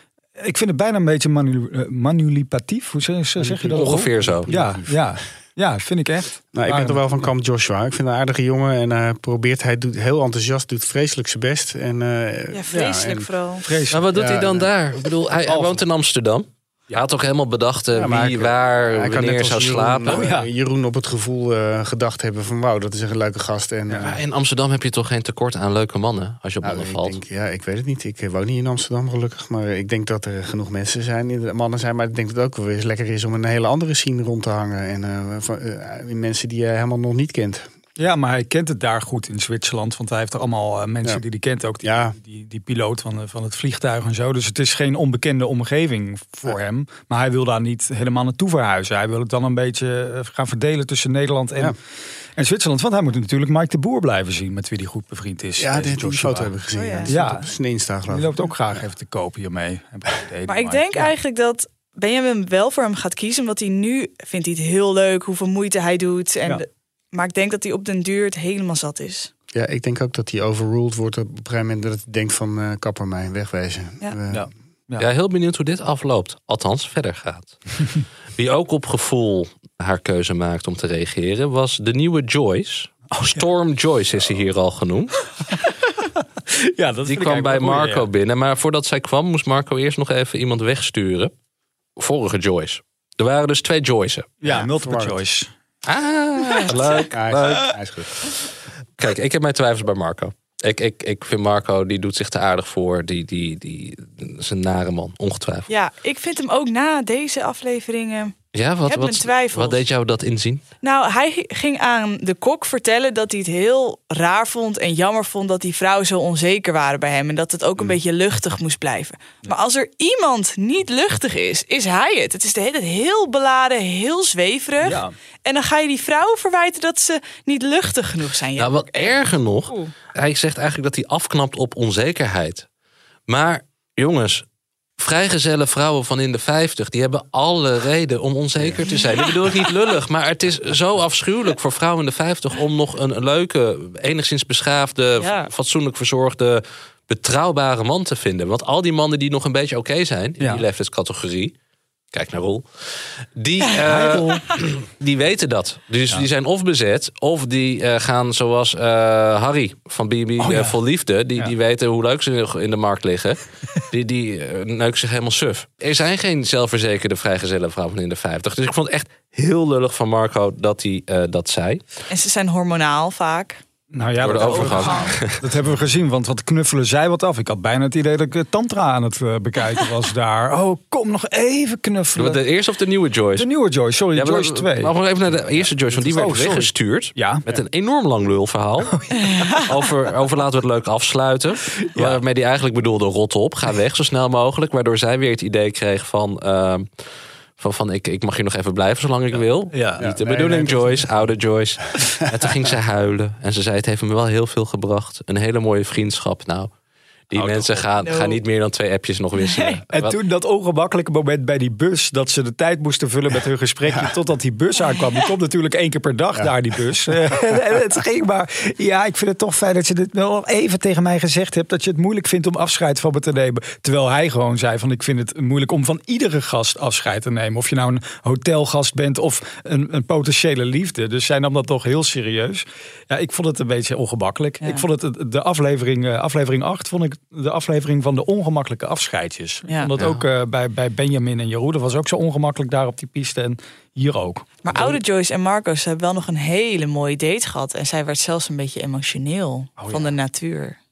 ik vind het bijna een beetje manu- eh, manipulatief. Hoe zeg, zeg je dat? Ongeveer zo. Ja, ja, ja, vind ik echt. Nou, ik ben toch wel van kamp Joshua. Ik vind een aardige jongen en hij probeert, hij doet heel enthousiast, doet vreselijk zijn best. En, eh, Ja, vreselijk en- vooral. vrees. Maar wat doet Ja, eh, hij dan ja. daar? Ik bedoel, hij, hij woont in Amsterdam. Je had toch helemaal bedacht eh, Ja, maar wie, hij- waar, hij kan net wanneer als zou Jeroen, slapen. Oh eh, Jeroen op het gevoel eh, gedacht hebben van wauw, dat is echt een leuke gast. En, eh, Maar In Amsterdam heb je toch geen tekort aan leuke mannen als je op nou, mannen ik valt. denk- ja, ik weet het niet. Ik eh, woon niet in Amsterdam gelukkig, maar ik denk dat er genoeg mensen zijn, die- mannen zijn. Maar ik denk dat het ook wel eens lekker is om een hele andere scene rond te hangen. En eh, van, eh, die mensen die je helemaal nog niet kent. Ja, maar hij kent het daar goed in Zwitserland. Want hij heeft er allemaal eh, mensen Ja. die hij kent. Ook die, Ja. die, die piloot van, eh, van het vliegtuig en zo. Dus het is geen onbekende omgeving voor hem. Maar hij wil daar niet helemaal naartoe verhuizen. Hij wil het dan een beetje eh, gaan verdelen tussen Nederland en, Ja. en Zwitserland. Want hij moet natuurlijk Mike de Boer blijven zien. Met wie hij goed bevriend is. Ja, deze dit, die Joshua. foto hebben we gezien. Oh, ja. ja. Ja. Dat is een Insta geloof Die ik. loopt ook graag even te kopen hiermee. Maar ik denk eigenlijk dat Benjamin wel voor hem gaat kiezen. Want hij nu vindt hij het heel leuk hoeveel moeite hij doet. En Ja. de- maar ik denk dat hij op den duur het helemaal zat is. Ja, ik denk ook dat die overruled wordt op een gegeven moment dat ik denk van eh, kapper mij, Eh, wegwijzen. Ja. We- Ja. Ja. heel benieuwd hoe dit afloopt. Althans, verder gaat. Wie ook op gevoel haar keuze maakt om te reageren, was de nieuwe Joyce. Oh, Storm Joyce is ze hier al genoemd. Ja, dat Die vind ik kwam eigenlijk bij wel een goeie, Marco ja. binnen. Maar voordat zij kwam, moest Marco eerst nog even iemand wegsturen. Vorige Joyce. Er waren dus twee Joyce'en. Ja, multiple verwarrend. choice. Ah, leuk, Hij is- leuk. hij is goed. Kijk, ik heb mijn twijfels bij Marco. Ik, ik, ik vind Marco, die doet zich te aardig voor. Die, die, die dat is een nare man, ongetwijfeld. Ja, ik vind hem ook na deze afleveringen. Ja, wat, heb mijn wat, twijfels. wat deed jou dat inzien? Nou, hij ging aan de kok vertellen dat hij het heel raar vond en jammer vond dat die vrouwen zo onzeker waren bij hem en dat het ook Mm. een beetje luchtig moest blijven. Maar als er iemand niet luchtig is, is hij het. Het is de hele tijd heel beladen, heel zweverig. Ja. En dan ga je die vrouwen verwijten dat ze niet luchtig genoeg zijn. Ja, Nou, wat erger nog, hij zegt eigenlijk dat hij afknapt op onzekerheid. Maar jongens, vrijgezelle vrouwen van in de 50, die hebben alle reden om onzeker te zijn. Dat bedoel ik niet lullig, maar het is zo afschuwelijk voor vrouwen in de 50 om nog een leuke, enigszins beschaafde, Ja. fatsoenlijk verzorgde, betrouwbare man te vinden. Want al die mannen die nog een beetje oké zijn in die leeftijdscategorie. Kijk naar Roel. Die, eh, die weten dat. Dus die zijn of bezet, of die eh, gaan zoals eh, Harry van BB eh, Vol Liefde. Die, die weten hoe leuk ze in de markt liggen. die die eh, neuken zich helemaal suf. Er zijn geen zelfverzekerde vrijgezelle vrouwen in de 50. Dus ik vond het echt heel lullig van Marco dat hij eh, dat zei. En ze zijn hormonaal vaak. Nou ja, Door de dat, overgang. dat hebben we gezien, want wat knuffelen zij wat af. Ik had bijna het idee dat ik eh, tantra aan het eh, bekijken was daar. Oh, kom nog even knuffelen. De eerste of de nieuwe Joyce? De nieuwe Joyce, sorry, Ja, maar- Joyce 2. Maar nog even naar de eerste Joyce, want die Oh, werd sorry. weggestuurd. Ja. Met een enorm lang lulverhaal. over, over laten we het leuk afsluiten. Waarmee die eigenlijk bedoelde rot op, ga weg zo snel mogelijk. Waardoor zij weer het idee kreeg van... ehm, van, van ik, ik mag hier nog even blijven zolang ik wil. Ja. Niet de Nee, bedoeling, nee, Joyce, oude Joyce. en toen ging ze huilen. En ze zei, het heeft me wel heel veel gebracht. Een hele mooie vriendschap. Nou, die mensen gaan, gaan niet meer dan twee appjes nog wisselen. En Wat- toen dat ongemakkelijke moment bij die bus, dat ze de tijd moesten vullen met hun gesprekje totdat die bus aankwam. Die komt natuurlijk één keer per dag daar, die bus. en, en het ging maar. Ja, ik vind het toch fijn dat je dit wel even tegen mij gezegd hebt. Dat je het moeilijk vindt om afscheid van me te nemen. Terwijl hij gewoon zei van ik vind het moeilijk om van iedere gast afscheid te nemen. Of je nou een hotelgast bent of een, een potentiële liefde. Dus zij nam dat toch heel serieus. Ja, ik vond het een beetje ongemakkelijk. Ik vond het de aflevering, eh, aflevering 8 vond ik de aflevering van de ongemakkelijke afscheidjes. Ja. Omdat Ja. ook eh, bij, bij Benjamin en Jeroen, dat was ook zo ongemakkelijk daar op die piste en hier ook. Maar oude Joyce en Marco, ze hebben wel nog een hele mooie date gehad. En zij werd zelfs een beetje emotioneel Oh van de natuur.